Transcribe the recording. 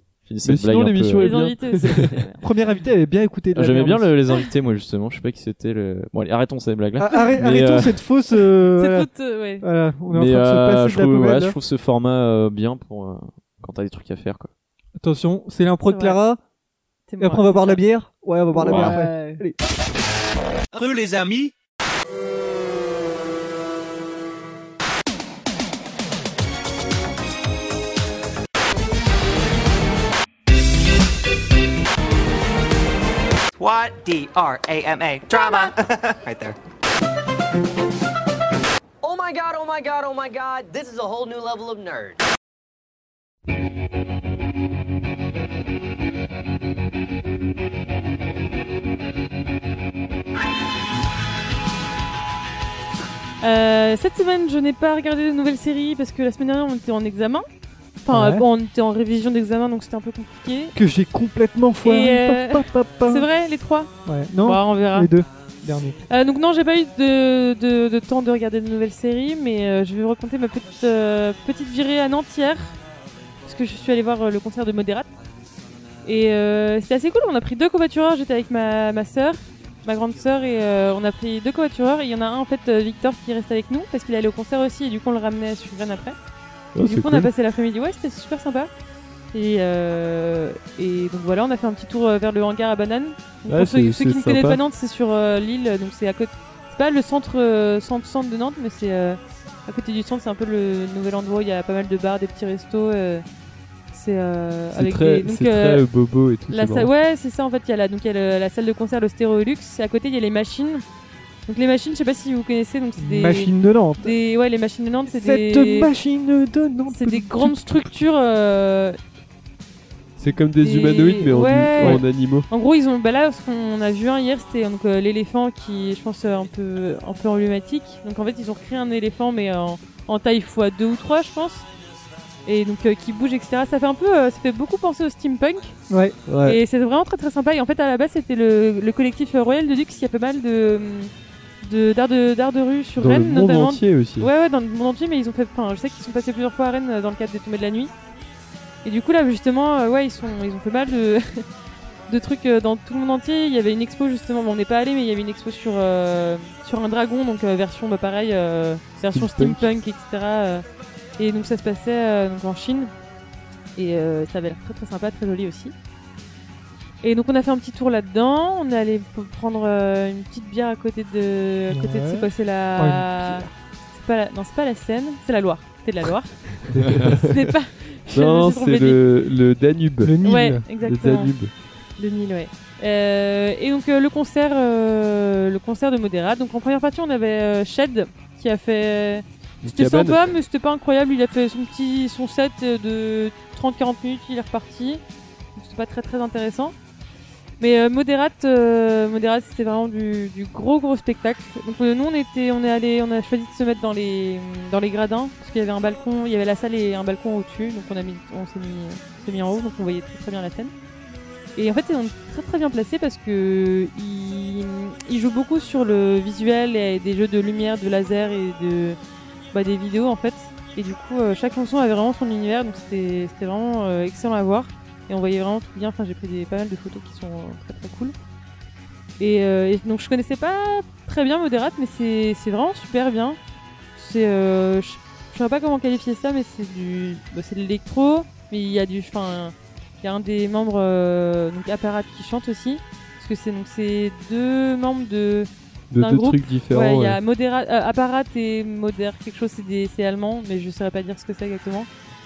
J'ai dit mais cette blague sinon, un peu- l'émission est- Les bien. invités aussi. Premier invité avait bien écouté. de Ah, la J'aimais bien merde. le- les invités, moi justement. Je sais pas qui c'était. Le... Bon, allez, arrêtons ces blagues-là. Ah, arrête- Mais, arrêtons euh, cette fausse. euh, C'est voilà. tout, euh, ouais. Voilà, on est Mais en train euh, de se passer je, de la trouve, poubelle. ouais, je là. trouve ce format euh, bien pour euh, quand t'as des trucs à faire. Quoi. Attention, c'est l'impro de C'est vrai. Clara. C'est Et après, moi. on va boire de la bière. Ouais, on va boire de la bière Ouais. après. Re les amis What? D R A M A. Drama. right there. Oh my my god, oh my god, oh my god, this is a whole new level of nerd. Euh, cette semaine, je n'ai pas regardé de nouvelles séries parce que la semaine dernière, on était en examen. Enfin, Ouais. euh, bon, on était en révision d'examen, donc c'était un peu compliqué. Que j'ai complètement foiré. Et, euh, Pa, pa, pa, pa. C'est vrai, les trois Ouais. Non, Bah, on verra. les deux derniers. Euh, donc non, j'ai pas eu de, de- de temps de regarder de nouvelles séries, mais euh, je vais vous raconter ma petite, euh, petite virée à Nantes hier, parce que je suis allée voir euh, le concert de Moderat. Et euh, c'était assez cool, on a pris deux covoitureurs, j'étais avec ma, ma soeur, ma grande soeur, et euh, on a pris deux covoitureurs, et il y en a un en fait, euh, Victor, qui reste avec nous, parce qu'il allait au concert aussi, et du coup on le ramenait sur Rennes après. Oh, Ah, Et du coup, on a passé l'après-midi. Ouais, c'était super sympa. Et, euh, et donc voilà, on a fait un petit tour euh, vers le hangar à Banane. Donc, Ouais, pour ceux, c'est- ceux qui c'est ne connaissent sympa. pas Nantes, c'est sur euh, l'île, donc c'est à côté. C'est pas le centre, euh, centre, centre de Nantes, mais c'est euh, à côté du centre. C'est un peu le nouvel endroit. où Il y a pas mal de bars, des petits restos. euh, c'est euh, C'est avec très, des- donc c'est euh, très euh, bobo et tout. la c'est salle- marrant. ouais, c'est ça en fait. Il y a la, donc il y a le- la salle de concert, l'Ostéolux. À côté, il y a les machines. Donc les machines, je sais pas si vous connaissez. Donc c'est des, Machine de Nantes. des- ouais, les machines de Nantes, c'est des Cette machine de Nantes. c'est des grandes structures. euh, C'est comme des des- humanoïdes, mais en, ouais. en animaux. En gros, ils ont. Bah là, ce qu'on a vu un hier, c'était donc euh, l'éléphant qui, est, je pense, euh, un peu, un peu emblématique. Donc en fait, ils ont recréé un éléphant, mais en, en taille x 2 ou 3 je pense. Et donc euh, qui bouge, etc. Ça fait un peu, euh, ça fait beaucoup penser au steampunk. Ouais. Ouais. Et c'est vraiment très très sympa. Et en fait, à la base, c'était le, le collectif euh, Royal de Luxe. Il y a pas mal de de- d'art de, d'art de rue sur Dans le Rennes, monde notamment entier aussi. Ouais, ouais, dans le monde entier, mais ils ont fait. Enfin, je sais qu'ils sont passés plusieurs fois à Rennes euh, dans le cadre des tombées de la nuit. Et du coup, là, justement, euh, ouais, ils, sont, ils ont fait mal de, de trucs euh, dans tout le monde entier. Il y avait une expo, justement, bon, on n'est pas allé, mais il y avait une expo sur, euh, sur un dragon, donc euh, version, bah, pareil, euh, version Steampunk. steampunk, etc. euh, et donc, ça se passait euh, donc, en Chine. Et euh, ça avait l'air très très sympa, très joli aussi. Et donc on a fait un petit tour là-dedans, on est allé p- prendre euh, une petite bière à côté de, à côté de Ouais. c'est quoi, c'est Oh, une la, bière. c'est pas la, non c'est pas la Seine, c'est la Loire, c'est de la Loire. c'est pas, je me Non, suis trompée c'est de le, le Danube. Le ville. Nil. ouais Le exactement Danube. le Nil, ouais. Euh, et donc euh, le concert, euh, le concert de Modérat. Donc en première partie on avait euh, Shed qui a fait Une c'était cabane. sympa, mais c'était pas incroyable. Il a fait son petit son set de 30-40 minutes, il est reparti. Donc, C'était pas très très intéressant. Mais euh, Moderat, euh, Moderat, c'était vraiment du, du gros gros spectacle. Donc euh, nous on était, on est allé, on a choisi de se mettre dans les dans les gradins parce qu'il y avait un balcon, il y avait la salle et un balcon au-dessus. Donc on a mis, on s'est mis, on s'est mis en haut, donc on voyait très très bien la scène. Et en fait, on est très très bien placé parce que il, il joue beaucoup sur le visuel et des jeux de lumière, de laser et de bah, des vidéos en fait. Et du coup, euh, chaque chanson avait vraiment son univers, donc c'était c'était vraiment euh, excellent à voir. Et on voyait vraiment tout bien. Enfin, j'ai pris des, pas mal de photos qui sont euh, très très cool. Et, euh, et donc, je connaissais pas très bien Moderate, mais c'est c'est vraiment super bien. C'est, euh, je je sais pas comment qualifier ça, mais c'est du, bah, c'est de l'électro. Mais il y a du, enfin, il y a un des membres euh, donc Apparat qui chante aussi, parce que c'est donc c'est deux membres de De d'un deux groupe. trucs Ouais, différents. il y ouais. a Modera, euh, Apparat et Moder, quelque chose, c'est des- c'est allemand, mais je saurais pas dire ce que c'est exactement.